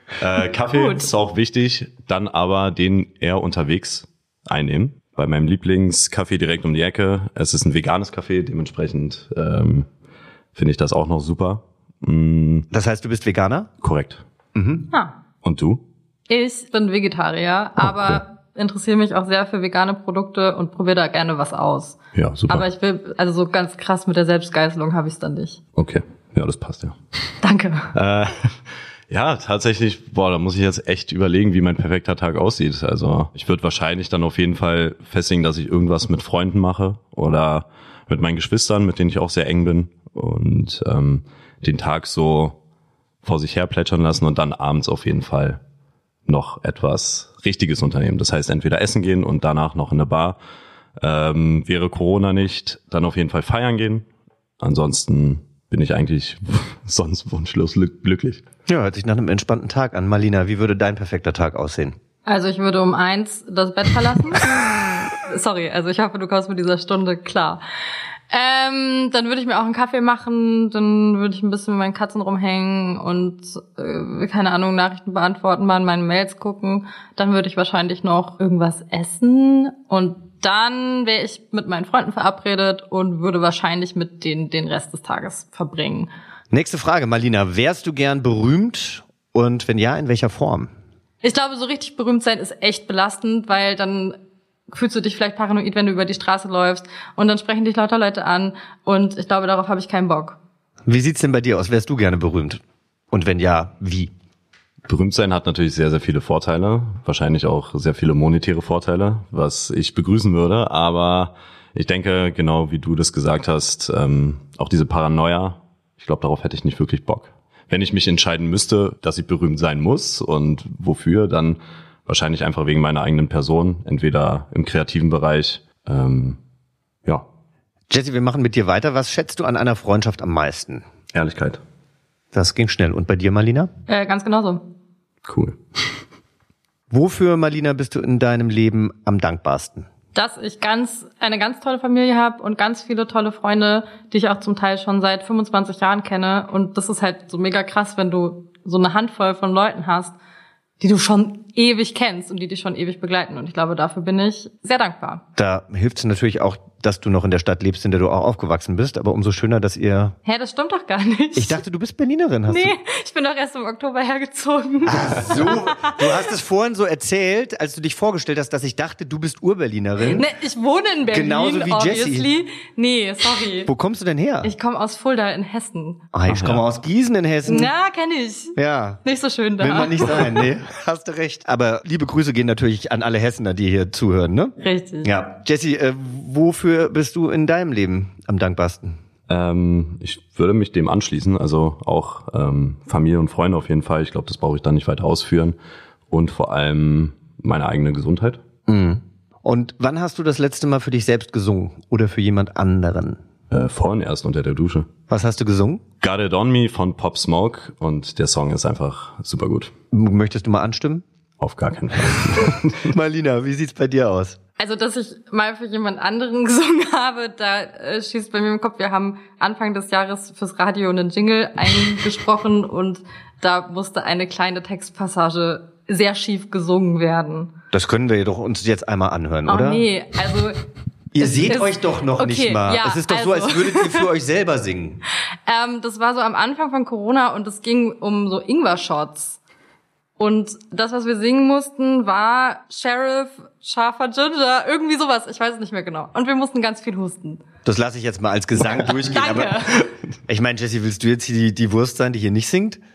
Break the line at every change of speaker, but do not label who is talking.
äh, Kaffee
Gut.
ist auch wichtig, dann aber den eher unterwegs einnehmen. Bei meinem Lieblingskaffee direkt um die Ecke. Es ist ein veganes Kaffee, dementsprechend ähm, finde ich das auch noch super. Mm,
Das heißt, du bist Veganer?
korrekt.
Ja.
Und du?
Ah, Ich bin Vegetarier, aber interessiere mich auch sehr für vegane Produkte und probiere da gerne was aus.
Ja, super.
Aber ich will, also so ganz krass mit der Selbstgeißelung habe ich es dann nicht.
okay, ja, das passt ja.
Danke.
Äh, ja, tatsächlich, boah, da muss ich jetzt echt überlegen, wie mein perfekter Tag aussieht. Also ich würde wahrscheinlich dann auf jeden Fall festlegen, dass ich irgendwas mit Freunden mache oder mit meinen Geschwistern, mit denen ich auch sehr eng bin und ähm, den Tag so vor sich her plätschern lassen und dann abends auf jeden Fall noch etwas Richtiges unternehmen. Das heißt, entweder essen gehen und danach noch in eine Bar. Ähm, wäre Corona nicht, dann auf jeden Fall feiern gehen. Ansonsten bin ich eigentlich sonst wunschlos glück- glücklich.
Ja, hört sich nach einem entspannten Tag an. Marlina, wie würde dein perfekter Tag aussehen?
Also ich würde um eins das Bett verlassen. Sorry, also ich hoffe, du kommst mit dieser Stunde klar. Ähm, dann würde ich mir auch einen Kaffee machen, dann würde ich ein bisschen mit meinen Katzen rumhängen und äh, keine Ahnung, Nachrichten beantworten, mal in meine Mails gucken. Dann würde ich wahrscheinlich noch irgendwas essen und dann wäre ich mit meinen Freunden verabredet und würde wahrscheinlich mit denen den Rest des Tages verbringen.
Nächste Frage, Marlina. Wärst du gern berühmt? Und wenn ja, in welcher Form?
Ich glaube, so richtig berühmt sein ist echt belastend, weil dann fühlst du dich vielleicht paranoid, wenn du über die Straße läufst und dann sprechen dich lauter Leute an und ich glaube, darauf habe ich keinen Bock.
Wie sieht's denn bei dir aus? Wärst du gerne berühmt? Und wenn ja, wie?
Berühmt sein hat natürlich sehr, sehr viele Vorteile, wahrscheinlich auch sehr viele monetäre Vorteile, was ich begrüßen würde. Aber ich denke, genau wie du das gesagt hast, ähm, auch diese Paranoia, ich glaube, darauf hätte ich nicht wirklich Bock. Wenn ich mich entscheiden müsste, dass ich berühmt sein muss und wofür, dann wahrscheinlich einfach wegen meiner eigenen Person, entweder im kreativen Bereich, ähm, ja,
Jesse, wir machen mit dir weiter. Was schätzt du an einer Freundschaft am meisten?
Ehrlichkeit.
Das ging schnell. Und bei dir, Marlina?
Äh, ganz genauso.
Cool.
Wofür, Marlina, bist du in deinem Leben am dankbarsten?
dass ich ganz eine ganz tolle Familie habe und ganz viele tolle Freunde, die ich auch zum Teil schon seit 25 Jahren kenne. Und das ist halt so mega krass, wenn du so eine Handvoll von Leuten hast, die du schon ewig kennst und die dich schon ewig begleiten. Und ich glaube, dafür bin ich sehr dankbar.
Da hilft es natürlich auch, dass du noch in der Stadt lebst, in der du auch aufgewachsen bist. Aber umso schöner, dass ihr.
Hä, das stimmt doch gar nicht.
Ich dachte, du bist Berlinerin. Hast
nee,
du
ich bin doch erst im Oktober hergezogen.
So, du hast es vorhin so erzählt, als du dich vorgestellt hast, dass ich dachte, du bist Urberlinerin.
Ne, ich wohne in Berlin,
Genauso wie Jessie.
obviously. Nee, sorry.
Wo kommst du denn her?
Ich komme aus Fulda in Hessen.
Ah, ich komme aus Gießen in Hessen.
Na, kenne ich.
Ja.
Nicht so schön da.
Will man nicht sein, nee. Hast du recht. Aber liebe Grüße gehen natürlich an alle Hessener, die hier zuhören, ne?
Richtig.
Ja. Jesse, äh, wofür bist du in deinem Leben am dankbarsten?
Ähm, ich würde mich dem anschließen, also auch ähm, Familie und Freunde auf jeden Fall. Ich glaube, das brauche ich dann nicht weiter ausführen. Und vor allem meine eigene Gesundheit.
Und wann hast du das letzte Mal für dich selbst gesungen oder für jemand anderen?
Äh, vorhin erst unter der Dusche.
Was hast du gesungen?
Got It On Me von Pop Smoke und der Song ist einfach super gut.
M- Möchtest du mal anstimmen?
Auf gar keinen Fall.
Marlina, wie sieht's bei dir aus?
Also, dass ich mal für jemand anderen gesungen habe, da äh, schießt bei mir im Kopf, wir haben Anfang des Jahres fürs Radio einen Jingle eingesprochen und da musste eine kleine Textpassage sehr schief gesungen werden.
Das können wir doch uns jetzt einmal anhören,
Oh
oder?
nee, also
Ihr
Es
seht
ist-
euch doch noch
okay,
nicht mal.
ja,
es ist doch so,
also-
als würdet ihr für euch selber singen.
ähm, das war so am Anfang von Corona und es ging um so Ingwer-Shots. Und das, was wir singen mussten, war Sheriff, scharfer Ginger, irgendwie sowas. Ich weiß es nicht mehr genau. Und wir mussten ganz viel husten.
Das lasse ich jetzt mal als Gesang durchgehen.
Danke.
Aber ich meine, Jesse, willst du jetzt hier die, die Wurst sein, die hier nicht singt?